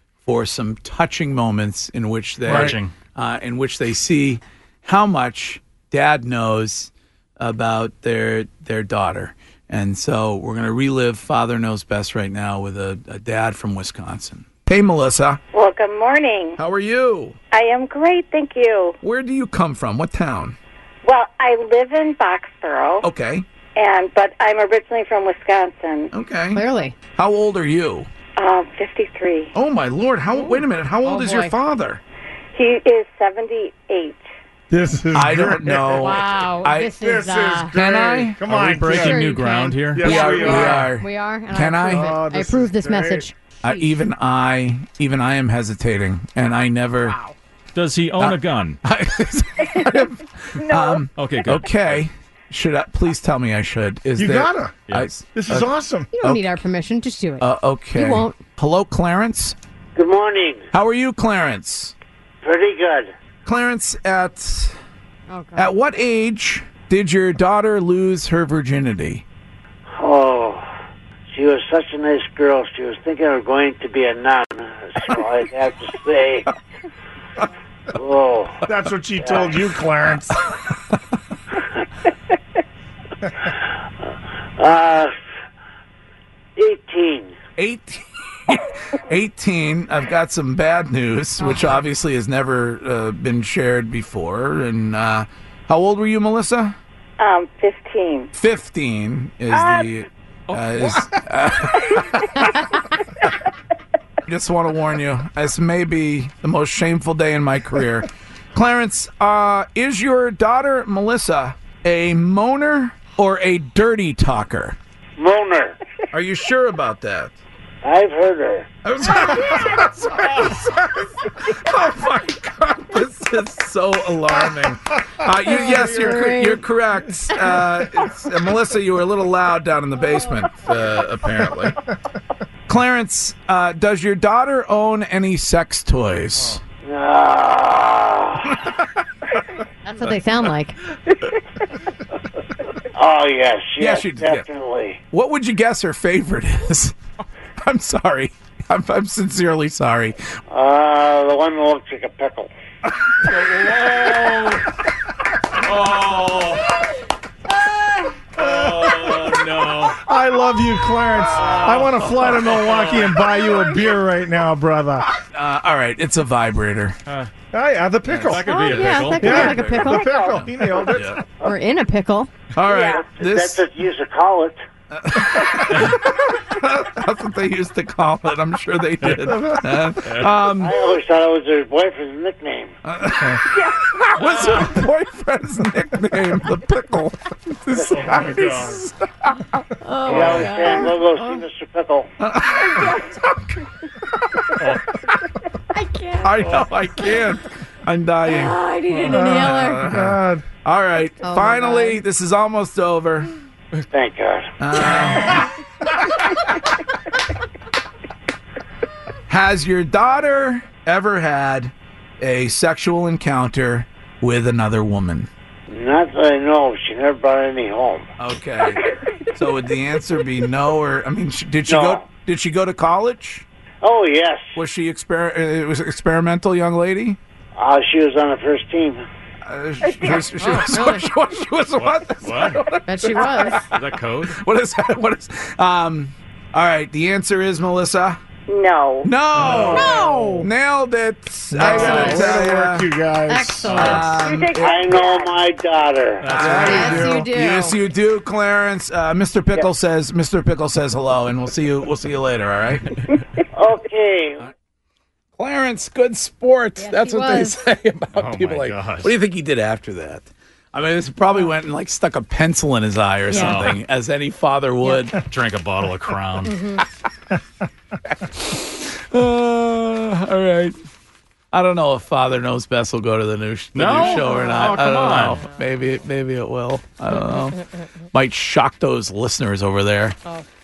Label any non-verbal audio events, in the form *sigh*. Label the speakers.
Speaker 1: for some touching moments in which they
Speaker 2: Touching.
Speaker 1: uh, in which they see how much dad knows about their their daughter. And so we're going to relive Father Knows Best right now with a, a dad from Wisconsin. Hey, Melissa.
Speaker 3: Well, good morning.
Speaker 1: How are you?
Speaker 3: I am great, thank you.
Speaker 1: Where do you come from? What town?
Speaker 3: Well, I live in Boxborough,
Speaker 1: Okay.
Speaker 3: and but I'm originally from Wisconsin.
Speaker 1: Okay.
Speaker 4: Clearly.
Speaker 1: How old are you?
Speaker 3: Um, 53.
Speaker 1: Oh my lord! How wait a minute? How old
Speaker 3: Oh,
Speaker 1: is your
Speaker 3: boy.
Speaker 1: father?
Speaker 3: He is 78.
Speaker 1: This is I don't know.
Speaker 4: Wow,
Speaker 1: I,
Speaker 4: this is, This is uh,
Speaker 1: can I?
Speaker 4: Come Are we on, breaking Sure new you can. ground here? Yes,
Speaker 1: we are.
Speaker 4: we
Speaker 1: We
Speaker 4: are.
Speaker 1: are.
Speaker 4: We are, and I
Speaker 1: can I?
Speaker 4: approve it. Oh, I this approve is this great. message.
Speaker 1: Uh, even I, even I am hesitating, and I never.
Speaker 2: Does he own a
Speaker 1: *laughs*
Speaker 2: gun?
Speaker 4: *laughs*
Speaker 1: no. Um,
Speaker 2: okay.
Speaker 1: Good. Okay. Should I? Please tell me I should. Is
Speaker 4: You
Speaker 1: there-
Speaker 4: gotta.
Speaker 1: I-
Speaker 4: This
Speaker 1: uh,
Speaker 4: You don't
Speaker 1: o-
Speaker 4: need our permission. Just do it.
Speaker 1: uh, okay.
Speaker 4: You won't.
Speaker 1: Hello, Clarence.
Speaker 5: Good morning.
Speaker 1: How are you, Clarence?
Speaker 5: Pretty good.
Speaker 1: Clarence, at
Speaker 4: Oh,
Speaker 1: at what age did your daughter lose her virginity?
Speaker 5: Oh, she was such a nice girl. She was thinking of going to be a nun. So I'd have to
Speaker 1: *laughs*
Speaker 5: say, oh.
Speaker 6: That's what she told you,
Speaker 1: *laughs*
Speaker 6: Clarence.
Speaker 5: Uh, 18.
Speaker 1: *laughs* 18. 18. I've got some bad news, which obviously has never uh, been shared before. And uh, how old were you, Melissa?
Speaker 3: Um, 15.
Speaker 1: 15 is
Speaker 3: Ah.
Speaker 1: the. Uh, is, *laughs* just want to warn you, this may be the most shameful day in my career. Clarence, uh, is your daughter, Melissa, a moaner or a dirty talker?
Speaker 5: Moaner.
Speaker 1: Are you sure about that?
Speaker 5: I've heard her.
Speaker 1: oh my god, this *laughs* is so alarming. *laughs* Uh, you,
Speaker 7: Oh,
Speaker 1: yes, you're cor- you're correct. Uh, it's, uh, Melissa, you were a little loud down in the basement, uh, apparently. Clarence, uh, does your daughter own any sex toys?
Speaker 5: Ah.
Speaker 4: That's what they sound like.
Speaker 5: Oh, yes.
Speaker 1: Yes,
Speaker 5: Yes,
Speaker 1: you- yeah.
Speaker 5: definitely.
Speaker 1: *laughs* What would you guess her favorite is? I'm sorry. I'm, I'm sincerely sorry.
Speaker 5: Uh, the one that looks like
Speaker 1: *laughs*
Speaker 5: a pickle.
Speaker 2: oh.
Speaker 6: oh
Speaker 2: no!
Speaker 6: I love you, Clarence.
Speaker 2: Ah.
Speaker 6: I want to fly to Milwaukee and buy you
Speaker 2: *laughs*
Speaker 6: a beer right now, brother.
Speaker 1: Uh, all right, it's a vibrator.
Speaker 6: Oh yeah, the pickle.
Speaker 1: That could be a
Speaker 4: yeah, pickle. that could be like a pickle.
Speaker 6: The pickle. *laughs* He nailed it.
Speaker 4: We're in a pickle.
Speaker 1: All right,
Speaker 5: That's what you used to call it.
Speaker 1: *laughs* That's what they used to call it. I'm sure they *laughs*
Speaker 5: *laughs*
Speaker 1: did. Uh, *laughs*
Speaker 5: I always thought it was her boyfriend's nickname.
Speaker 1: What's her *laughs* boyfriend's nickname? The
Speaker 6: *laughs*
Speaker 1: pickle.
Speaker 5: Oh, yeah, I was saying, we'll go see Mr. Pickle.
Speaker 1: Uh, *laughs* I can't. *laughs* I know. I can't. I'm dying.
Speaker 4: *laughs* I need an
Speaker 1: Uh, all right.
Speaker 4: Oh, my
Speaker 1: Finally, this is almost over. Uh,
Speaker 5: Thank God.
Speaker 1: Has your daughter ever had a sexual encounter with another woman?
Speaker 5: Not that I know. of. She never brought any home.
Speaker 1: Okay. So would the answer be no? Or I mean, sh- did she go? Did she go to college?
Speaker 5: Oh *laughs* yes.
Speaker 1: Was she exper? uh, It was experimental young lady. *laughs*
Speaker 5: Uh, she was on the first team.
Speaker 1: Uh, she, she was, she was- *laughs* she was- she was Oh, what?
Speaker 5: What?
Speaker 4: Bet she was.
Speaker 1: *laughs*
Speaker 4: Is
Speaker 2: that code?
Speaker 1: What is that? What is? Um. All right. The answer is Melissa.
Speaker 3: No.
Speaker 1: No.
Speaker 3: No.
Speaker 1: Nailed it. I
Speaker 6: Excellent.
Speaker 1: gotta
Speaker 6: Way to
Speaker 1: tell Um,
Speaker 6: work,
Speaker 1: you
Speaker 6: guys.
Speaker 1: Excellent.
Speaker 5: I know my daughter.
Speaker 1: yes, you do. Yes, you do, Clarence. Uh, Mr. Pickle says. Mr. Pickle says hello, and we'll see you. We'll see you later.
Speaker 2: *laughs*
Speaker 1: All right.
Speaker 5: Okay.
Speaker 1: Clarence, good sport. That's
Speaker 5: she
Speaker 1: what
Speaker 5: was.
Speaker 2: *laughs*
Speaker 1: they say about
Speaker 2: Oh,
Speaker 1: people.
Speaker 2: my
Speaker 1: Like,
Speaker 2: gosh.
Speaker 1: what do you think he did after that? I mean, this probably went and like stuck a pencil in his eye or
Speaker 2: Yeah.
Speaker 1: something, as any father would.
Speaker 2: Drank a bottle of
Speaker 1: *laughs*
Speaker 2: Mm-hmm. Crown.
Speaker 1: Uh, all right. I don't know if Father Knows Best will go to the new, sh- the
Speaker 2: No?
Speaker 1: new show or
Speaker 2: Oh,
Speaker 1: not. I
Speaker 2: come
Speaker 1: don't
Speaker 2: on.
Speaker 1: know. Maybe it, maybe it will. I don't know. might shock those listeners over there.
Speaker 4: Oh.